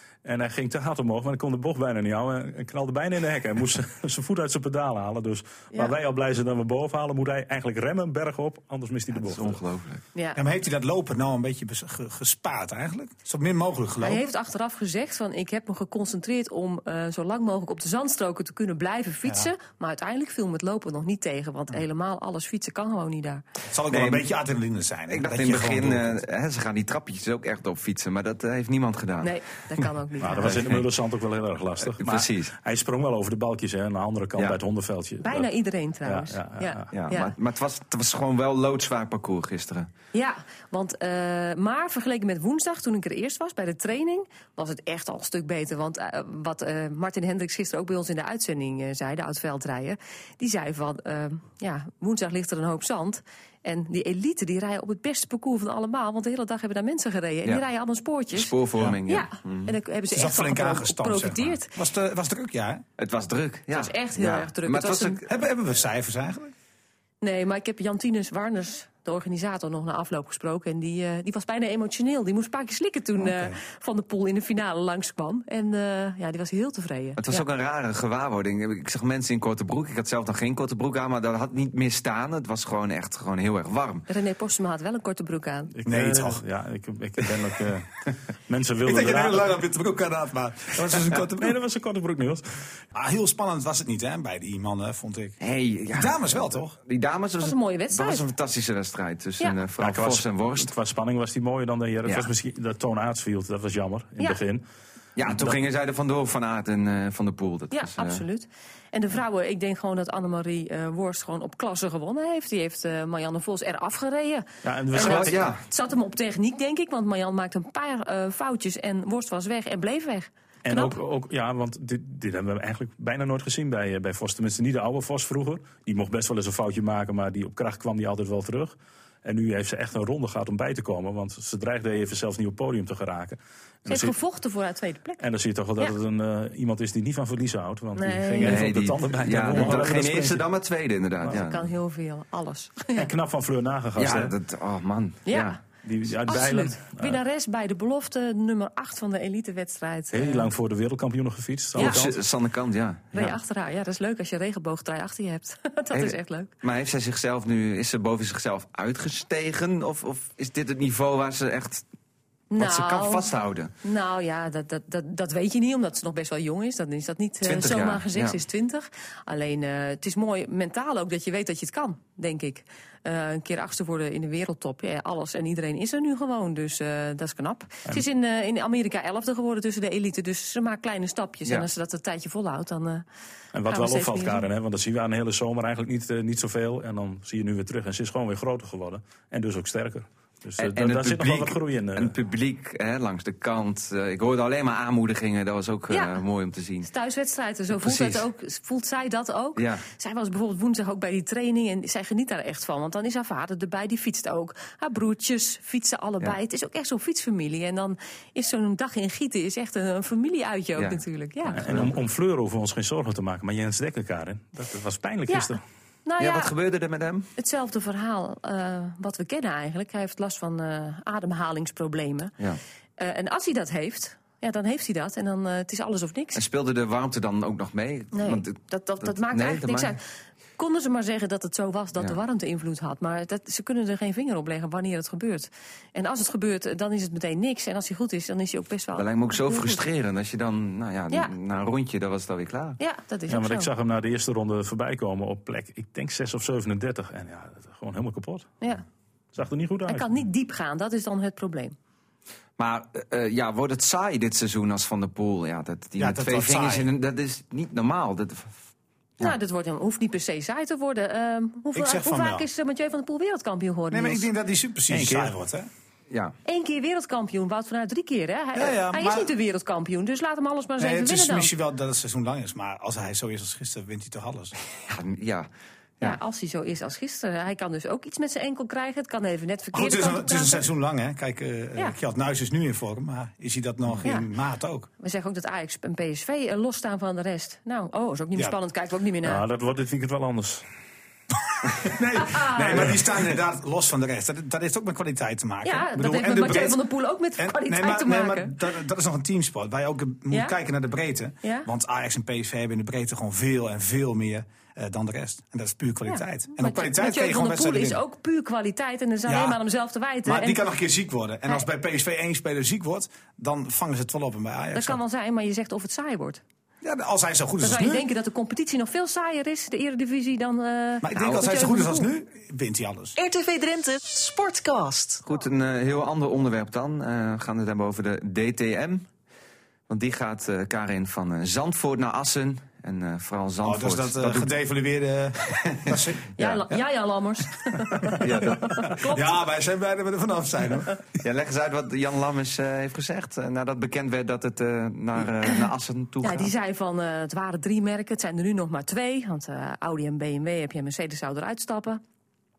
En hij ging te hard omhoog, maar ik kon de bocht bijna niet houden. En- En knalde bijna in de hekken. Hij moest zijn voet uit zijn pedalen halen. Dus waar wij al blij zijn dat we boven halen, moet hij eigenlijk remmen, berg op. Anders mist hij de Dat is bocht. ongelooflijk. Ja. Ja, maar heeft hij dat lopen nou een beetje bes- ge- gespaard eigenlijk? Zo min mogelijk Hij Nou? gelopen. heeft achteraf gezegd van ik heb me geconcentreerd om eh, zo lang mogelijk op de zandstroken te kunnen blijven fietsen. Maar uiteindelijk viel me het lopen nog niet tegen. Want helemaal alles fietsen kan gewoon niet daar. Het zal ook Nee, wel een maar- beetje adrenaline zijn. hè? Ik dacht Dat in je het begin, gewoon doorkomt. eh, hè, ze gaan die trappetjes ook echt op fietsen, maar dat eh, heeft niemand gedaan. Nee, dat kan ook niet. Nou, dat was in de Mullersand ook wel heel erg lastig. Eh, Maar precies. Hij sprong wel over de balkjes hè, aan de andere kant Ja. bij het hondenveldje. Bijna Dat- iedereen trouwens. ja, ja, ja. Ja, Maar, maar het, was, het was gewoon wel loodzwaar parcours gisteren. Ja, want, eh, maar vergeleken met woensdag, toen ik er eerst was bij de training, was het echt al een stuk beter. Want eh, wat eh, Martin Hendricks gisteren ook bij ons in de uitzending eh, zei, de oud-veldrijder, die zei van, eh, ja, woensdag ligt er een hoop zand. En die elite die rijden op het beste parcours van allemaal, want de hele dag hebben daar mensen gereden. En Ja. die rijden allemaal spoortjes. Spoorvorming, ja. ja, Mhm. en daar hebben ze Ze zat echt van flink aangestampt. zeg maar. geprofiteerd. Was, de, was druk, ja. hè? Het was druk. Ja. Het was echt heel Ja. erg druk. Maar Het was ook- Hebben, hebben we cijfers eigenlijk? Nee, maar ik heb Jantines Warners, de organisator, nog na afloop gesproken. En die, eh, die was bijna emotioneel. Die moest een paar keer slikken toen eh, Van de Poel in de finale langskwam. En eh, ja, die was heel tevreden. het was Ja. ook een rare gewaarwording. Ik zag mensen in korte broek. Ik had zelf nog geen korte broek aan, maar dat had niet meer staan. Het was gewoon echt gewoon heel erg warm. René Postema had wel een korte broek aan. Ik, Nee, eh, toch? Ja, ik, ik ben ook... eh, mensen Ik denk wilden dat je eraan- heel lang op je broek aan had, maar dat was dus een korte Nee, broek. dat was een korte broek, Niels. Ah, heel spannend was het niet, hè, bij die mannen, vond ik. Hey, ja. Dames wel, toch? Die dames was, een mooie wedstrijd. was een fantastische wedstrijd tussen Ja. eh, Frank Ja, qua Vos sp- en Worst. Qua spanning was die mooier dan de heren. Het Ja. was misschien dat Toon Aarts viel, dat was jammer in Ja. het begin. Ja, toen Dat- gingen zij er vandoor van Aert en eh, Van der Poel. Dat Ja, Dus, is, eh, absoluut. En de vrouwen, ik denk gewoon dat Annemarie eh Worst gewoon op klasse gewonnen heeft. Die heeft eh, Marianne Vos eraf gereden. Ja, en we En zaten- dat- Oh, ja. Het zat hem op techniek, denk ik, want Marianne maakte een paar eh, foutjes en Worst was weg en bleef weg. En Knap. ook, ook, ja, want dit, dit hebben we eigenlijk bijna nooit gezien bij, eh, bij Vos. Tenminste, niet de oude Vos vroeger. Die mocht best wel eens een foutje maken, maar die op kracht kwam die altijd wel terug. En nu heeft ze echt een ronde gehad om bij te komen. Want ze dreigde even zelfs niet op het podium te geraken. En Ze dan, heeft zie, gevochten voor haar tweede plek. en dan zie je toch wel dat Ja. het een, eh, iemand is die niet van verliezen houdt. Want die Nee. ging even op de die- tanden bij. ja, Daarom dat- hadden dat we geen dat eerste, sprintje. dan maar tweede inderdaad. Ze Ja, kan heel veel, alles. En knap van Fleur Nagengast. ja hè? dat, oh man. Ja, Ja. die uit Bijlen. absoluut. Ah. Winnares bij de belofte, nummer 8 van de elitewedstrijd. Heel Eh, lang voor de wereldkampioenen gefietst. aan Ja. de kant. S- Sander Kant, ja. Rij Ja. achter haar. Ja, dat is leuk als je regenboogdraai achter je hebt. dat Even- is echt leuk. Maar heeft zij zichzelf nu, is ze boven zichzelf uitgestegen? Of, of is dit het niveau waar ze echt wat ze kan vasthouden? Nou ja, dat, dat, dat, dat weet je niet, omdat ze nog best wel jong is. Dan is dat niet eh, 20 zomaar jaar, gezegd, ja. ze is 20. Alleen eh, het is mooi mentaal ook dat je weet dat je het kan, denk ik. Eh, een keer achtste worden in de wereldtop. Ja, alles en iedereen is er nu gewoon, dus eh, dat is knap. Ze is in, eh, in Amerika elfde geworden tussen de elite, dus ze maakt kleine stapjes. Ja. En als ze dat een tijdje volhoudt, dan... eh, En wat Ja, wel dat heeft opvalt, niet Karen, hè, want dat zien we aan de hele zomer eigenlijk niet, eh, niet zoveel. En dan zie je nu weer terug. En ze is gewoon weer groter geworden. En dus ook sterker. Dus eh, En- da- en daar het zit nog wel wat publiek- groei in. eh. En het publiek hè, langs de kant. eh, ik hoorde alleen maar aanmoedigingen, dat was ook eh, Ja. Oh, mooi om te zien. thuiswedstrijden. Zo voelt, Precies. dat ook, voelt zij dat ook. Ja. Zij was bijvoorbeeld woensdag ook bij die training en zij geniet daar echt van. Want dan is haar vader erbij, die fietst ook. Haar broertjes fietsen allebei. Ja. Het is ook echt zo'n fietsfamilie. En dan is zo'n dag in Gieten is echt een, een familieuitje ook Ja. natuurlijk. Ja. en om, om Fleur hoeven we ons geen zorgen te maken. Maar Jens Dekker, Karen, dat dat was pijnlijk Ja. gisteren. Nou ja, ja, wat gebeurde er met hem? hetzelfde verhaal eh, wat we kennen eigenlijk. Hij heeft last van eh, ademhalingsproblemen. Ja. Eh, en als hij dat heeft, ja, dan heeft hij dat. En dan eh, het is alles of niks. En speelde de warmte dan ook nog mee? Nee, Want het- dat, dat, dat, dat- maakt nee, eigenlijk dat niks maakt- uit. Konden ze maar zeggen dat het zo was, dat Ja. de warmte invloed had. Maar dat, ze kunnen er geen vinger op leggen wanneer het gebeurt. En als het gebeurt, eh, dan is het meteen niks. En als hij goed is, dan is hij ook best wel... dat lijkt me ook zo heel goed. frustrerend. Als je dan, nou ja, Ja. na een rondje, dan was het alweer klaar. Ja, dat is Ja, ook maar zo. ik zag hem na de eerste ronde voorbij komen op plek, ik denk 6 of 37. En ja, dat- gewoon helemaal kapot. Ja. Zag er niet goed uit. Hij kan niet diep gaan, dat is dan het probleem. Maar eh, eh, ja, wordt het saai dit seizoen als Van der Poel? Ja, dat, die Ja, met dat twee wordt vingers saai. in een- Dat is niet normaal. Dat, Ja. Nou, dat wordt, hoeft niet per se saai te worden. Ehm, hoeveel, Ik zeg hoe van vaak wel. is eh, Mathieu van der Poel wereldkampioen geworden? Nee, maar ik Niels? denk dat die super Eén precies keer. saai wordt, hè? ja. Eén keer wereldkampioen, Wout van Aert drie keer. Hè? Hij, Ja, ja, hij is maar- niet de wereldkampioen, dus laat hem alles maar eens Nee, even het winnen is dan. misschien wel dat het seizoen lang is, maar als hij zo is als gisteren, wint hij toch alles. Ja, n- ja. Ja. Ja. als hij zo is als gisteren. Hij kan dus ook iets met zijn enkel krijgen. Het kan even net Goed, verkeerd Oh, het, is een, zijn. het is een seizoen lang, hè? Kijk, eh Ja. ja. Kjeld Nuis is nu in vorm, maar is hij dat nog Ja. in maat ook? We zeggen ook dat Ajax en PSV eh, losstaan van de rest. Nou, oh, is ook niet meer Ja. spannend. Kijken we ook niet meer naar. Ja, dat wordt dit weekend wel anders. Nee, Ah. nee, maar die staan inderdaad los van de rest. Dat, dat heeft ook met kwaliteit te maken. Ja, Ik dat bedoel, heeft en met de Mathieu breedte- van der Poel ook met en- kwaliteit nee, maar, te nee, maken. maar dat, dat is nog een teamsport waar je ook eh, moet Ja? kijken naar de breedte. Ja? Want Ajax en PSV hebben in de breedte gewoon veel en veel meer eh, dan de rest. En dat is puur kwaliteit. Ja. En op Mathieu- kwaliteit Mathieu kun je van gewoon der Poel wedstrijden is winnen. ook puur kwaliteit. En dat is Ja. alleen maar hem zelf te wijten. Maar En die kan nog een keer ziek worden. En als bij PSV één speler ziek wordt, dan vangen ze het wel op. En bij Ajax dat kan ook. wel zijn, maar je zegt of het saai wordt. ja, als hij zo goed Dan is als zou je nu. denken dat de competitie nog veel saaier is, de eredivisie, dan... eh, Maar ik nou, denk als hij Mathieu zo goed is van als der nu, wint hij alles. RTV Drenthe Sportcast. Goed, een eh, heel ander onderwerp dan. Eh, we gaan het hebben over de DTM. Want die gaat eh, Karin van eh, Zandvoort naar Assen. En eh, vooral Oh, Zandvoort. dus dat, eh, doet- gedevalueerde... eh, dat is- Poel. Ja, La- ja, ja, Lammers. ja, dat- ja, wij zijn blij dat we er vanaf zijn. Hoor. ja, leg eens uit wat Jan Lammers eh, heeft gezegd. eh, nadat bekend werd dat het eh, naar, eh, naar Assen toe Ja, gaat. die zei van eh, het waren drie merken, het zijn er nu nog maar twee. Want eh, Audi en BMW heb je en Mercedes zou eruit stappen.